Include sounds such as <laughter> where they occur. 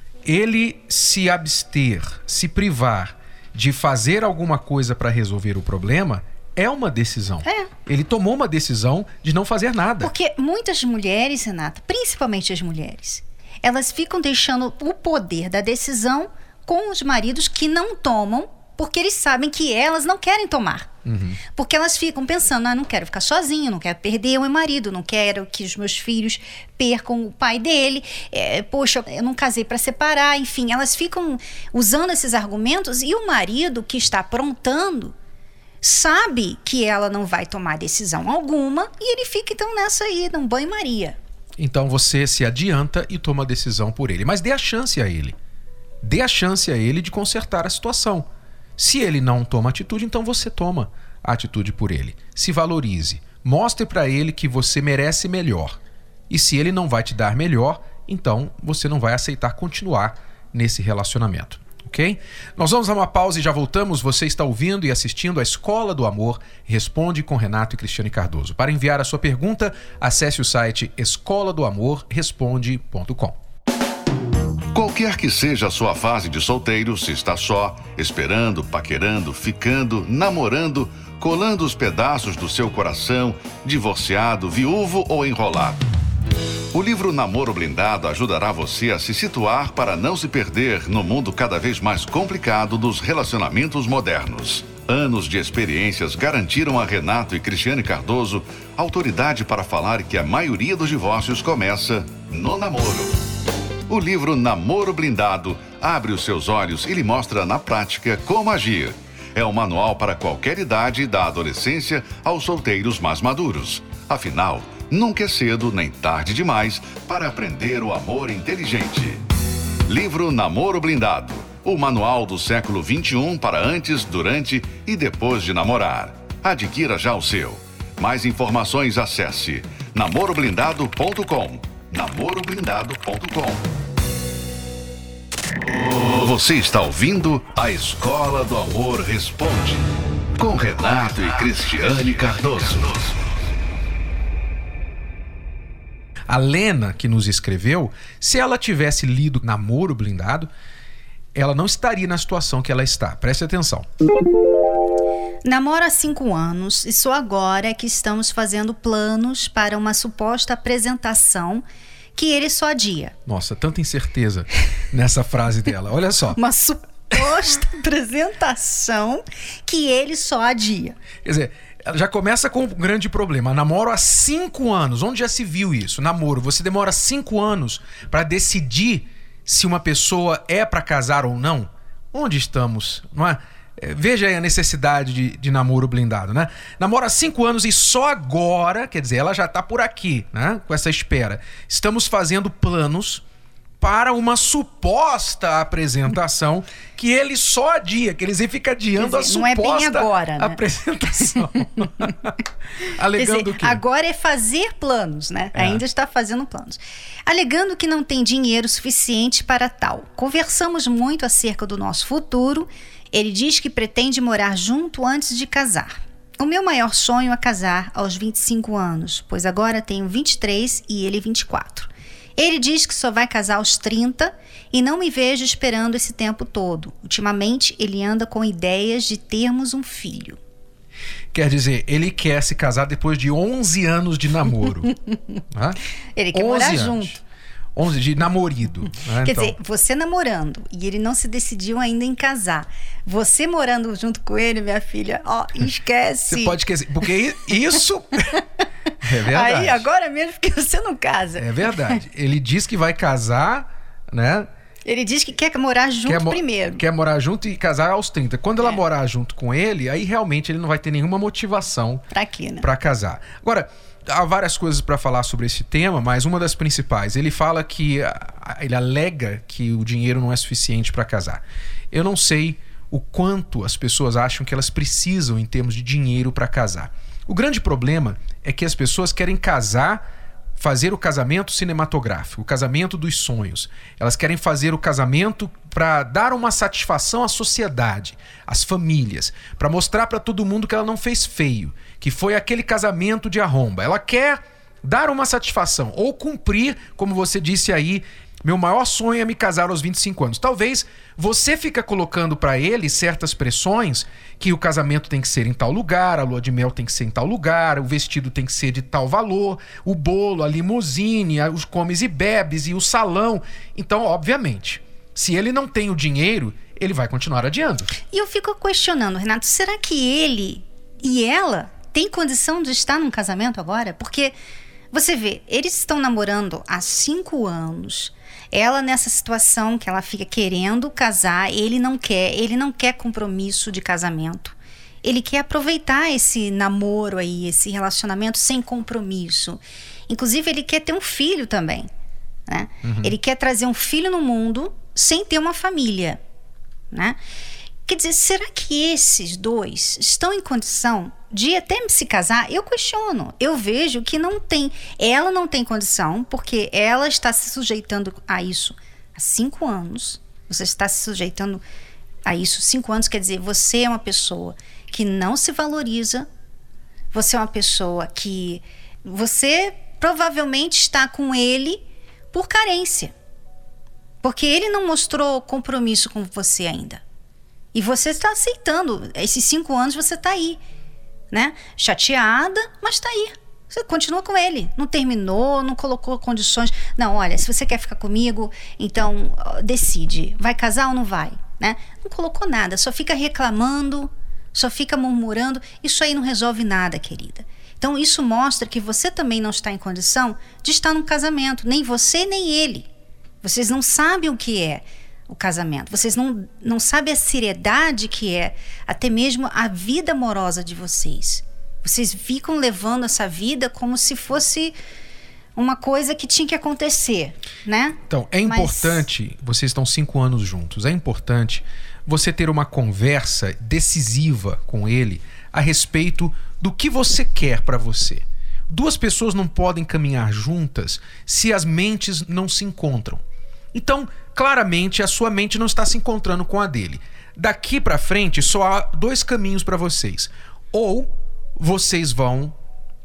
ele se abster, se privar de fazer alguma coisa para resolver o problema é uma decisão. É. Ele tomou uma decisão de não fazer nada. Porque muitas mulheres, Renata, principalmente as mulheres, elas ficam deixando o poder da decisão com os maridos que não tomam, porque eles sabem que elas não querem tomar. Porque elas ficam pensando, ah, não quero ficar sozinha, não quero perder o meu marido, não quero que os meus filhos percam o pai dele, é, poxa, eu não casei para separar, enfim, elas ficam usando esses argumentos e o marido que está aprontando sabe que ela não vai tomar decisão alguma e ele fica então nessa aí, num banho-maria. Então você se adianta e toma a decisão por ele. Mas dê a chance a ele. Dê a chance a ele de consertar a situação. Se ele não toma atitude, então você toma a atitude por ele. Se valorize. Mostre para ele que você merece melhor. E se ele não vai te dar melhor, então você não vai aceitar continuar nesse relacionamento. Ok? Nós vamos a uma pausa e já voltamos. Você está ouvindo e assistindo a Escola do Amor Responde com Renato e Cristiane Cardoso. Para enviar a sua pergunta, acesse o site escola do amor responde.com. Qualquer que seja a sua fase de solteiro, se está só, esperando, paquerando, ficando, namorando, colando os pedaços do seu coração, divorciado, viúvo ou enrolado. O livro Namoro Blindado ajudará você a se situar para não se perder no mundo cada vez mais complicado dos relacionamentos modernos. Anos de experiências garantiram a Renato e Cristiane Cardoso autoridade para falar que a maioria dos divórcios começa no namoro. O livro Namoro Blindado abre os seus olhos e lhe mostra na prática como agir. É um manual para qualquer idade, da adolescência aos solteiros mais maduros. Afinal, nunca é cedo nem tarde demais para aprender o amor inteligente. Livro Namoro Blindado o manual do século XXI para antes, durante e depois de namorar. Adquira já o seu. Mais informações acesse namoroblindado.com. namoroblindado.com. Você está ouvindo a Escola do Amor Responde com Renato e Cristiane Cardoso. A Lena, que nos escreveu, se ela tivesse lido Namoro Blindado, ela não estaria na situação que ela está. Preste atenção. Namoro há cinco anos e só agora é que estamos fazendo planos para uma suposta apresentação que ele só adia. Nossa, tanta incerteza <laughs> nessa frase dela. Olha só. Uma suposta apresentação que ele só adia. Quer dizer, já começa com um grande problema. Namoro há cinco anos. Onde já se viu isso? Namoro. Você demora cinco anos para decidir se uma pessoa é para casar ou não. Onde estamos? Não é? É, veja aí a necessidade de, de, namoro blindado, né? Namora há cinco anos e só agora, quer dizer, ela já está por aqui, né? Com essa espera. Estamos fazendo planos para uma suposta apresentação que ele só adia, que eles ficam adiando dizer, a suposta é agora, né? apresentação. <laughs> <laughs> Alegando dizer, que agora é fazer planos, né? É. Ainda está fazendo planos. Alegando que não tem dinheiro suficiente para tal. Conversamos muito acerca do nosso futuro ele diz que pretende morar junto antes de casar. O meu maior sonho é casar aos 25 anos, pois agora tenho 23 e ele 24. Ele diz que só vai casar aos 30 e não me vejo esperando esse tempo todo. Ultimamente, ele anda com ideias de termos um filho. Quer dizer, ele quer se casar depois de 11 anos de namoro. <laughs> ele quer morar anos. junto. 11 de namorido. Né? Quer então... dizer, você namorando e ele não se decidiu ainda em casar. Você morando junto com ele, minha filha, ó, <laughs> esquece. Você pode esquecer, porque isso <laughs> é verdade. Aí agora mesmo porque você não casa. É verdade. Ele diz que vai casar, né? Ele diz que quer morar junto quer mo primeiro. Quer morar junto e casar aos 30. Quando ela é. morar junto com ele, aí realmente ele não vai ter nenhuma motivação para né? Para casar. Agora, há várias coisas para falar sobre esse tema, mas uma das principais, ele fala que ele alega que o dinheiro não é suficiente para casar. Eu não sei o quanto as pessoas acham que elas precisam em termos de dinheiro para casar. O grande problema é que as pessoas querem casar fazer o casamento cinematográfico, o casamento dos sonhos. Elas querem fazer o casamento para dar uma satisfação à sociedade, às famílias, para mostrar para todo mundo que ela não fez feio, que foi aquele casamento de arromba. Ela quer dar uma satisfação ou cumprir, como você disse aí, meu maior sonho é me casar aos 25 anos. Talvez você fica colocando para ele certas pressões que o casamento tem que ser em tal lugar, a lua de mel tem que ser em tal lugar, o vestido tem que ser de tal valor, o bolo, a limusine, os comes e bebes e o salão. Então, obviamente, se ele não tem o dinheiro, ele vai continuar adiando. E eu fico questionando, Renato, será que ele e ela têm condição de estar num casamento agora? Porque você vê, eles estão namorando há cinco anos ela nessa situação que ela fica querendo casar, ele não quer, ele não quer compromisso de casamento. Ele quer aproveitar esse namoro aí, esse relacionamento sem compromisso. Inclusive, ele quer ter um filho também. Né? Uhum. Ele quer trazer um filho no mundo sem ter uma família. Né? Quer dizer, será que esses dois estão em condição de até se casar? Eu questiono. Eu vejo que não tem. Ela não tem condição, porque ela está se sujeitando a isso há cinco anos. Você está se sujeitando a isso cinco anos. Quer dizer, você é uma pessoa que não se valoriza. Você é uma pessoa que. Você provavelmente está com ele por carência. Porque ele não mostrou compromisso com você ainda. E você está aceitando. Esses cinco anos você está aí, né? Chateada, mas está aí. Você continua com ele. Não terminou, não colocou condições. Não, olha, se você quer ficar comigo, então decide. Vai casar ou não vai? Né? Não colocou nada, só fica reclamando, só fica murmurando. Isso aí não resolve nada, querida. Então, isso mostra que você também não está em condição de estar num casamento. Nem você, nem ele. Vocês não sabem o que é o casamento. Vocês não, não sabem a seriedade que é até mesmo a vida amorosa de vocês. Vocês ficam levando essa vida como se fosse uma coisa que tinha que acontecer, né? Então, é importante, Mas... vocês estão cinco anos juntos, é importante você ter uma conversa decisiva com ele a respeito do que você quer para você. Duas pessoas não podem caminhar juntas se as mentes não se encontram. Então, claramente, a sua mente não está se encontrando com a dele. Daqui para frente, só há dois caminhos para vocês. Ou vocês vão